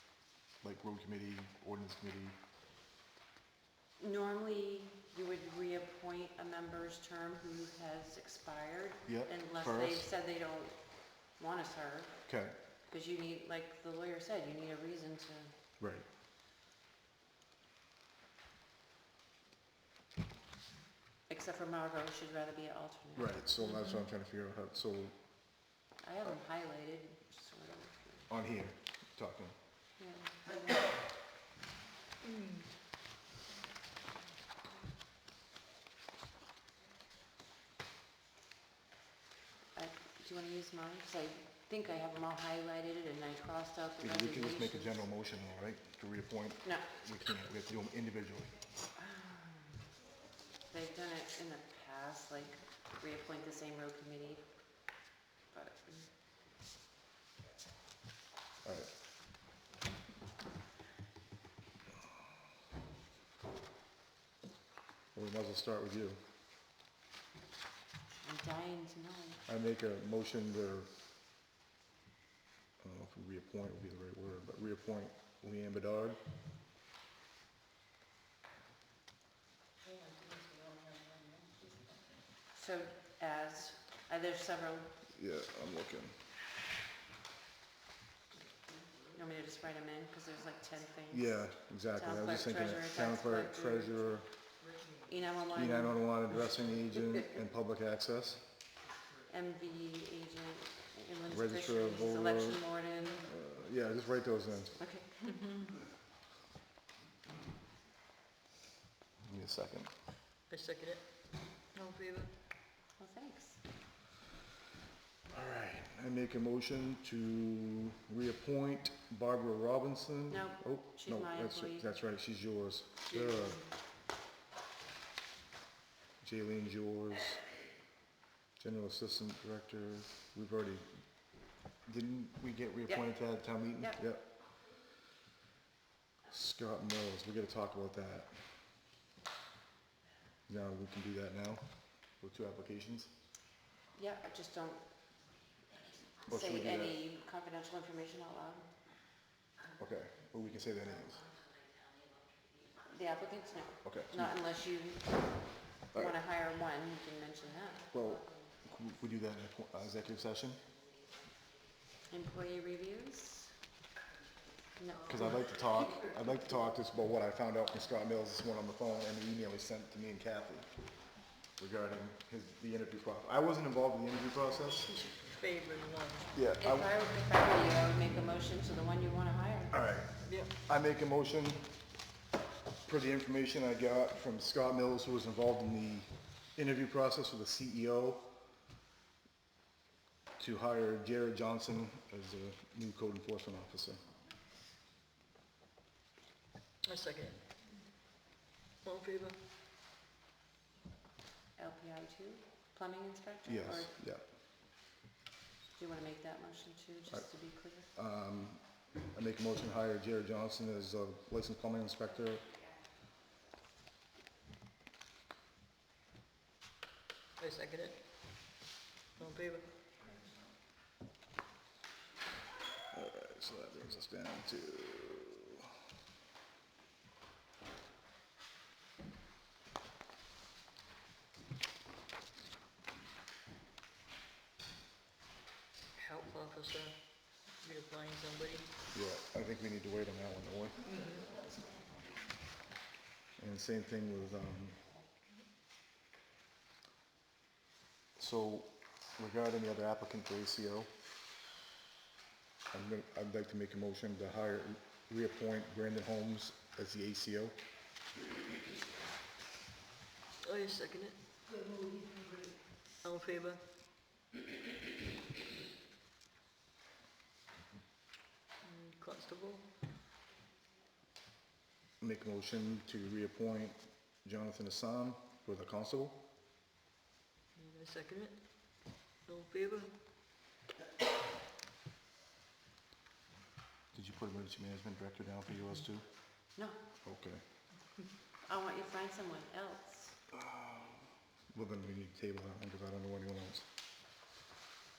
Like road committee, ordinance committee, Normally, you would reappoint a member's term who has expired. Yep, Unless they've first. said they don't want to serve, okay, because you need, like the lawyer said, you need a reason to, right. except for Margot, she'd rather be an alternate. Right, so that's what I'm trying to figure out, how- so, I have them highlighted, sort of, on here, talking, yeah. I, do you want to use mine? Because I think I have them all highlighted and I crossed out the Yeah, we can just make a resignations. general motion, all right, to reappoint, No, we can't, we have to do them individually. they've done it in the past, like reappoint the same road committee, but All right. Well, we might as well start with you. I'm dying to know. I make a motion to, I don't know if reappoint would be the right word, but reappoint Leanne Bedard. So as, uh, there's several, Yeah, I'm looking. you want me to just write them in? Because there's like 10 things. Yeah, exactly. I Town was just clerk, thinking, treasurer, that. town tax clerk, collector. treasurer, E nine one E one, nine one one addressing agent, and public access. MV agent, inland Registrar of fisheries, Volo. election warden, Uh, Yeah, just write those in. okay. Give me a second. I second it. All in favor? Well, thanks. All right, I make a motion to reappoint Barbara Robinson. No, Oh, she's no, my that's- employee. That's right, she's yours. She's- Ugh. Jaylene's yours. General Assistant Director, we've already, didn't we get reappointed to that town meeting? Yep. Scott Mills, we gotta talk about that. Now, we can do that now, with two applications? Yeah, I just don't Or should we do say that? any confidential information out loud. Uh-huh. Okay, well, we can say their names, The applicants, no. okay. Not unless you All right. want to hire one, you can mention that. Well, can we- we do that in a- uh, executive session, Employee reviews? No. because I'd like to talk, I'd like to talk just about what I found out from Scott Mills this morning on the phone and the email he sent to me and Kathy regarding his, the interview process. I wasn't involved in the interview process. Favorite one. Yeah. If I were, I- if I were you, I would make a motion to the one you want to hire. All right, Yep. I make a motion for the information I got from Scott Mills, who was involved in the interview process for the CEO, to hire Jared Johnson as a new code enforcement officer. I second it. All in favor? LPI two, plumbing inspector? Yes, Or yeah. do you want to make that motion too, just to be clear? I make a motion to hire Jared Johnson as a licensed plumbing inspector. I second it. All in favor? Alright, so that brings us down to. Help officer, you're applying somebody. Yeah, I think we need to wait on that one, don't we? And same thing with, um, so regarding the other applicant for ACO, I'm gonna, I'd like to make a motion to hire, reappoint Brandon Holmes as the ACO. I Oh, second it. All in favor? Mm, Constable, Make a motion to reappoint Jonathan Assam for the constable. Mm, I second it. All in favor? Did you put emergency management director down for yours too? No, Okay. I want you to find someone else. Well, then we need to table that one because I don't know anyone else.